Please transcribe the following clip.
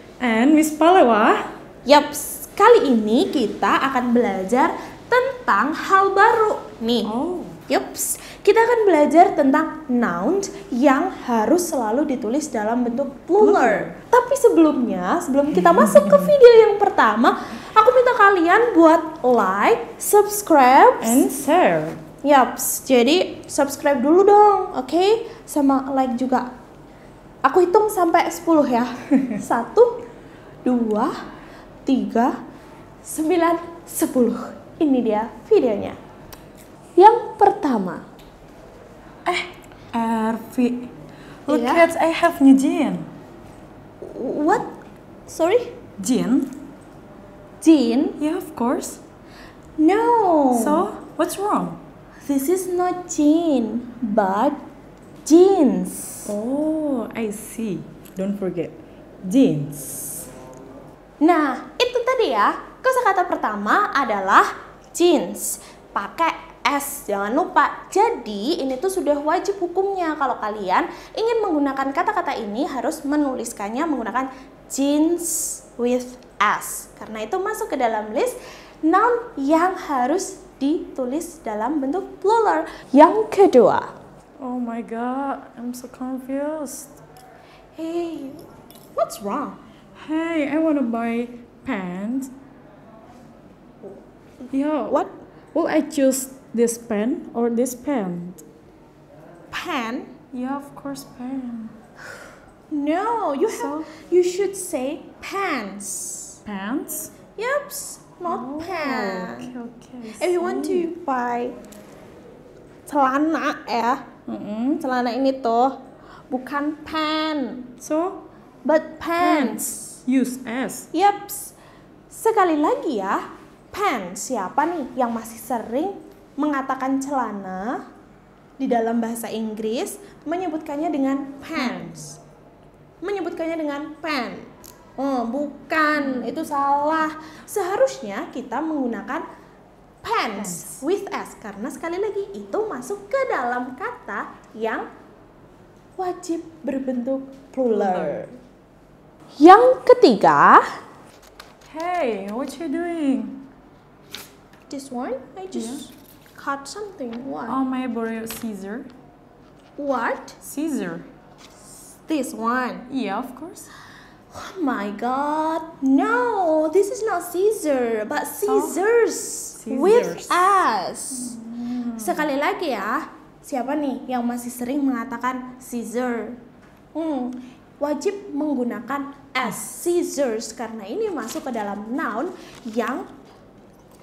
And Miss Palewa, Yaps, kali ini kita akan belajar tentang hal baru nih. oh, Yups, kita akan belajar tentang noun yang harus selalu ditulis dalam bentuk plural. Tapi sebelumnya, sebelum kita masuk ke video yang pertama, aku minta kalian buat like, subscribe, and sir. Yaps, jadi subscribe dulu dong, oke? Sama like juga. Aku hitung sampai 10 ya. 1, 2, 3, 9, 10. Ini dia videonya. Yang pertama, Ervi, Eh, look Iya. at I have new jean. what? Sorry? Jean? Jean? Yeah, of course. No. So, what's wrong? this is not jean, but jeans. Oh, I see. Don't forget, jeans. Nah, itu tadi ya. Kosakata pertama adalah jeans. Pakai S, jangan lupa. Jadi, ini tuh sudah wajib hukumnya kalau kalian ingin menggunakan kata-kata ini harus menuliskannya menggunakan jeans with S. Karena itu masuk ke dalam list noun yang harus ditulis dalam bentuk plural. Yang kedua, Oh my god, I'm so confused. hey, what's wrong? Hey, I wanna buy pants. Yeah, What Will I choose this pen or this pen? pen? Yeah, of course, pen. No, you have, So? you should say pants. Pants? Yups, not Oh, pants. Okay, okay. If you want to buy celana ya, Mm-mm. celana ini tuh bukan pen, So but pants. use S. Yups. Sekali lagi ya, pants. Siapa nih yang masih sering mengatakan celana di dalam bahasa Inggris menyebutkannya dengan pants. Menyebutkannya dengan pen. Oh, bukan, itu salah. Seharusnya kita menggunakan pants with s karena sekali lagi itu masuk ke dalam kata yang wajib berbentuk plural. Yang ketiga, Hey, what you doing? This one, I just cut something. What? Oh, may I borrow your scissor? what? Scissor? This one. Yeah, of course. Oh my god. No, this is not scissor, but scissors with Scissors. us. Sekali lagi ya, siapa nih yang masih sering mengatakan scissor? Hmm, wajib menggunakan s scissors karena ini masuk ke dalam noun yang